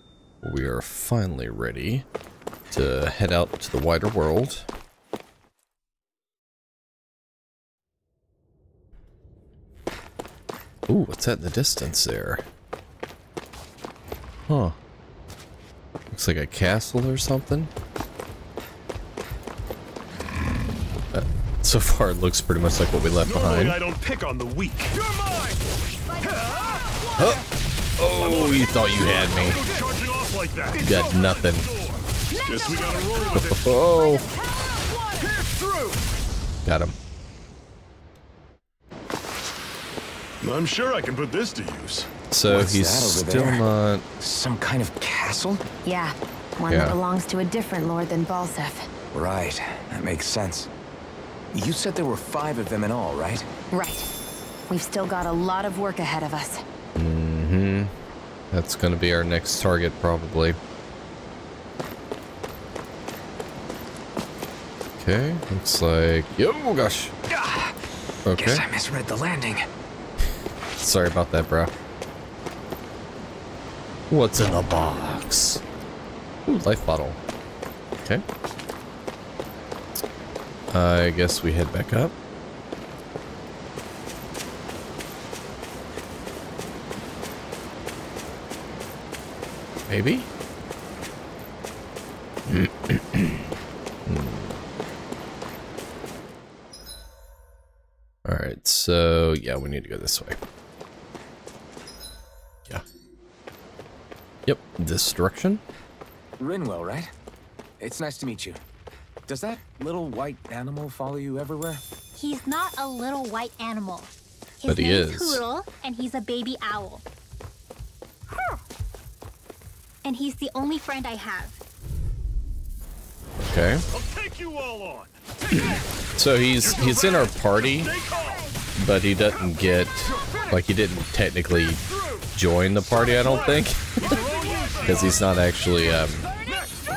We are finally ready to head out to the wider world. Ooh, what's that in the distance there? Huh. Looks like a castle or something. So far it looks pretty much like what we left Normally behind. I don't pick on the weak. You're mine. Oh, oh, you thought you had me. Charging off like that. You got nothing. Gotta roll with it. Oh, got him. I'm sure I can put this to use. So What's he's that over still there? not. Some kind of castle? Yeah, one Yeah. that belongs to a different lord than Balseph. Right, that makes sense. You said there were five of them in all, right? Right. We've still got a lot of work ahead of us. Mm-hmm. That's gonna be our next target, probably. Okay, looks like. Oh, gosh. Ah, Okay, Guess I misread the landing. sorry about that, bro. What's in the box? Ooh, life bottle. Okay. I guess we head back up. Maybe? Hmm. Alright, so yeah, we need to go this way. Yeah. Yep, this direction. Rinwell, right? It's nice to meet you. Does that little white animal follow you everywhere? He's not a little white animal. His But he name's is. Hootle, and he's a baby owl. And he's the only friend I have. Okay. I'll take you all on. So he's he's in our party, but he doesn't get like he didn't technically join the party, I don't think. Because he's not actually um,